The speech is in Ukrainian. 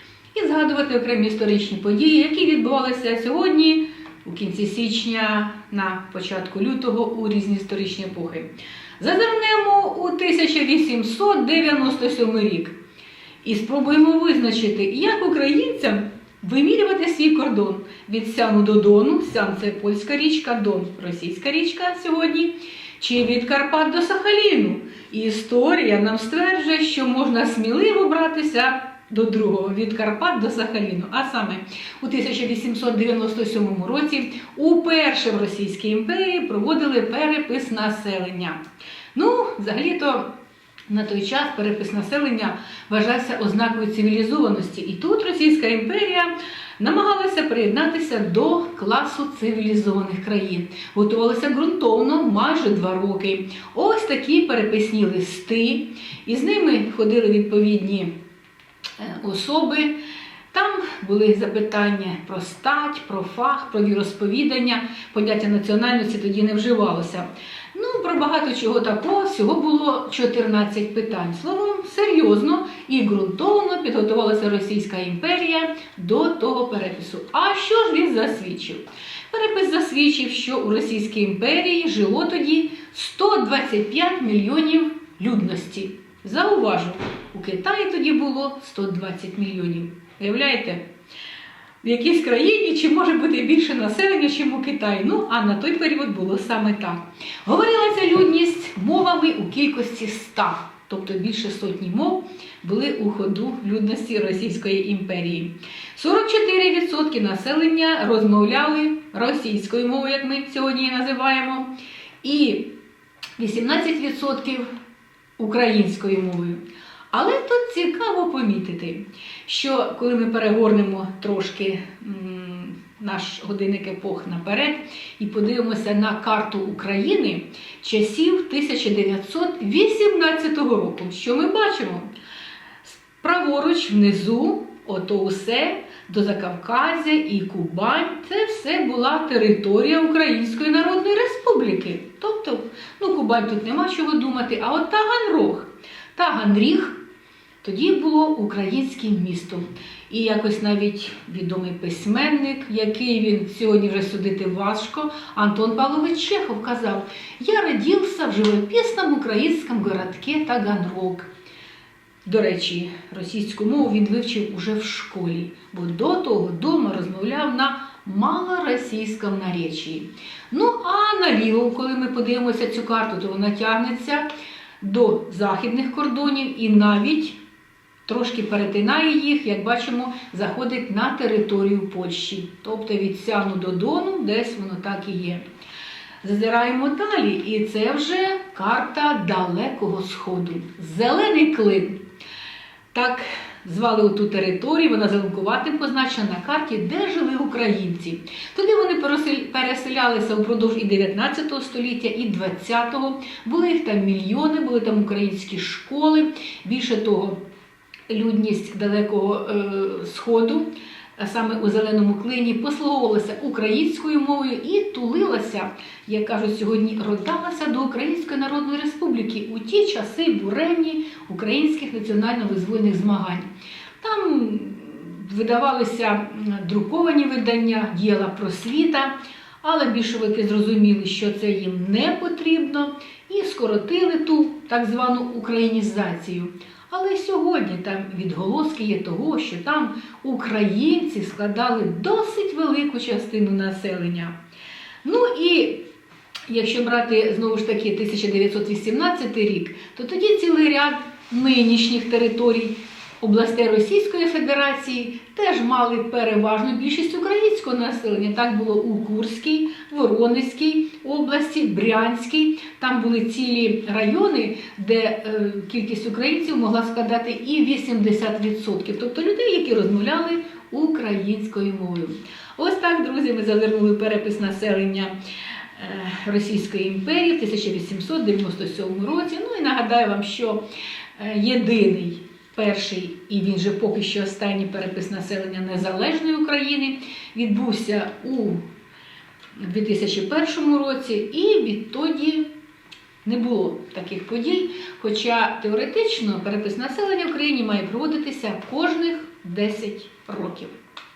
і згадувати окремі історичні події, які відбувалися сьогодні, у кінці січня, на початку лютого у різні історичні епохи. Зазирнемо у 1897 рік і спробуємо визначити, як українцям вимірювати свій кордон від Сяну до Дону. Сян це польська річка, Дон російська річка сьогодні, чи від Карпат до Сахаліну. Історія нам стверджує, що можна сміливо братися до другого від Карпат до Сахаліну. А саме у 1897 році уперше в Російській імперії проводили перепис населення. Ну, взагалі-то. На той час перепис населення вважався ознакою цивілізованості, і тут Російська імперія намагалася приєднатися до класу цивілізованих країн. Готувалася ґрунтовно майже два роки. Ось такі переписні листи, і з ними ходили відповідні е, особи. Там були запитання про стать, про фах, про віросповідання, поняття національності тоді не вживалося. Ну, про багато чого такого, всього було 14 питань. Словом, серйозно і ґрунтовно підготувалася Російська імперія до того перепису. А що ж він засвідчив? Перепис засвідчив, що у Російській імперії жило тоді 125 мільйонів людності. Зауважу, у Китаї тоді було 120 мільйонів. Уявляєте? В якійсь країні чи може бути більше населення, ніж у Китаї. Ну, а на той період було саме так. Говорилася людність мовами у кількості ста, тобто більше сотні мов були у ходу людності Російської імперії. 44% населення розмовляли російською мовою, як ми сьогодні її називаємо, і 18% українською мовою. Але тут цікаво помітити, що коли ми перегорнемо трошки наш годинник епох наперед і подивимося на карту України часів 1918 року, що ми бачимо? Праворуч внизу, ото усе до Закавказя і Кубань, це все була територія Української Народної Республіки. Тобто, ну Кубань тут нема чого думати, а от Таганрог. Таганріг тоді було українським містом. І якось навіть відомий письменник, який він сьогодні вже судити важко, Антон Павлович Чехов казав: Я родився в живописному українському городке Таганрог. До речі, російську мову він вивчив уже в школі, бо до того вдома розмовляв на малоросійському наречії. Ну, а наліво, коли ми подивимося цю карту, то вона тягнеться до західних кордонів і навіть трошки перетинає їх, як бачимо, заходить на територію Польщі. Тобто від Сяну до Дону, десь воно так і є. Зазираємо далі, і це вже карта Далекого Сходу. Зелений клин. Так звали оту територію, вона зеленкуватим позначена на карті, де жили українці. Туди вони переселялися впродовж і 19 століття, і 20-го. Були їх там мільйони, були там українські школи. Більше того, людність далекого е, сходу, саме у зеленому клині, послуговувалася українською мовою і тулилася, як кажуть сьогодні, родалася до Української Народної Республіки у ті часи буремні українських національно-визвольних змагань. Там видавалися друковані видання, діяла просвіта, але більшовики зрозуміли, що це їм не потрібно, і скоротили ту так звану українізацію. Але сьогодні там відголоски є того, що там українці складали досить велику частину населення. Ну і якщо брати знову ж таки 1918 рік, то тоді цілий ряд нинішніх територій областей Російської Федерації теж мали переважну більшість українського населення. Так було у Курській, Воронезькій області, Брянській. Там були цілі райони, де е, кількість українців могла складати і 80%. Тобто людей, які розмовляли українською мовою. Ось так, друзі, ми зазирнули в перепис населення. е, Російської імперії в 1897 році. Ну і нагадаю вам, що е, єдиний перший і він же поки що останній перепис населення Незалежної України відбувся у у 2001 році, і відтоді не було таких подій. Хоча теоретично перепис населення в Україні має проводитися кожних 10 років.